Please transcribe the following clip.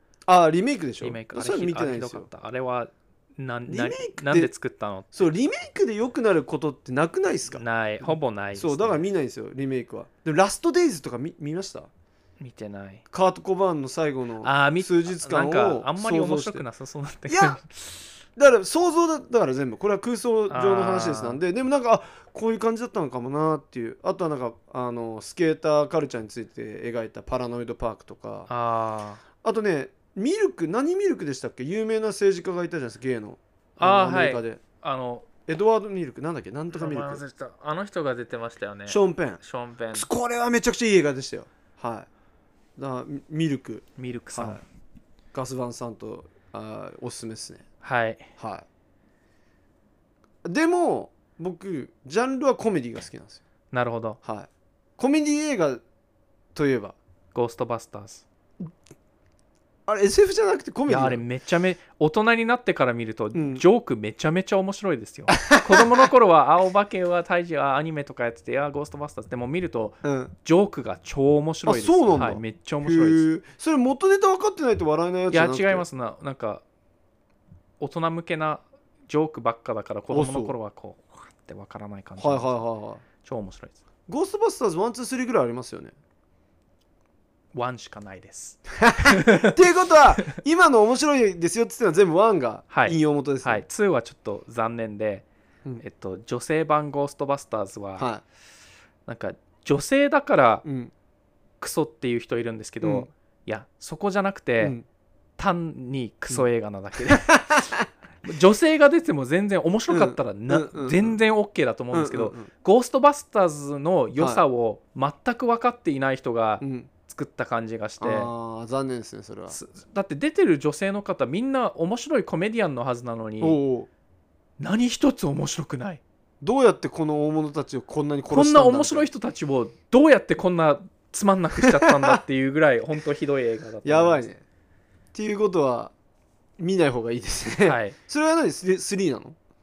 ああリメイクでしょリメイクあそれれ見てないひんどですかっよたあれはなんリメイなクってなんで作ったのそうリメイクで良くなることってなくないですかないほぼないですね、そうだから見ないんですよリメイクはでもラストデイズとか見見ました見てないカート・コバーンの最後のあー見数日間をなんかあんまり面想像して白くなさそうだったいやだから想像だだから全部これは空想上の話ですあーなんででもなんかあこういう感じだったのかもなっていうあとはなんかあのスケーターカルチャーについて描いた「パラノイド・パーク」とかあ あとねミルク何ミルクでしたっけ有名な政治家がいたじゃないですか芸のあーのアメリカで、ーあのエドワード・ミルクなんだっけなんとかミル名前忘クれてたあの人が出てましたよねショーン・ペンショーン・ベンこれはめちゃくちゃいい映画でしたよはいだからミミルクミルクさんはいガス・バンさんとあーおすすめですねはいはい。でも、僕、ジャンルはコメディが好きなんですよ。なるほどはい。コメディ映画といえば、ゴーストバスターズあれ SF じゃなくてコいメディやあれめちゃめ大人になってから見ると、んジョークめちゃめちゃ面白 いですよ子供の頃はあお化けは胎児はアニメとかやっててあゴーストバスターズでも見るとうん。ジョークが超面白いですあそうなんだはい、めっちゃ面白いですへーそれ元ネタ分かってないと笑えないやついじゃなくてや違いま。すななんか大人向けなジョークばっかだから子供の頃はこうわってわからない感じはいはいはいいはい。超面白いですゴーストバスターズ1、2、3ぐらいありますよね。 ワンしかないですっていうことは、今の面白いですよって言ってるのは全部1がはい引用元ですね。はい2はちょっと残念で、うんえっと女性版ゴーストバスターズは、はなんか女性だからい。うん。クソっていう人いるんですけど、うんいやそこじゃなくて、うん単にクソ映画なだけで、 女性が出ても全然面白かったらな、うんうんうんうん全然 OK だと思うんですけど、うんうんゴーストバスターズの良さを全く分かっていない人がうんうん作った感じがして、ああ、残念ですね、それは。すだって出てる女性の方みんな面白いコメディアンのはずなのにおお。何一つ面白くないどうやってこの大物たちをこんなに殺したこんんだな面白い人。人たちをどうやってこんなつまんなくしちゃったんだっていうぐらい本当ひどい映画だった やばいね。っていうことは、見ない方がいいですね。はいそれは何スリスリーなの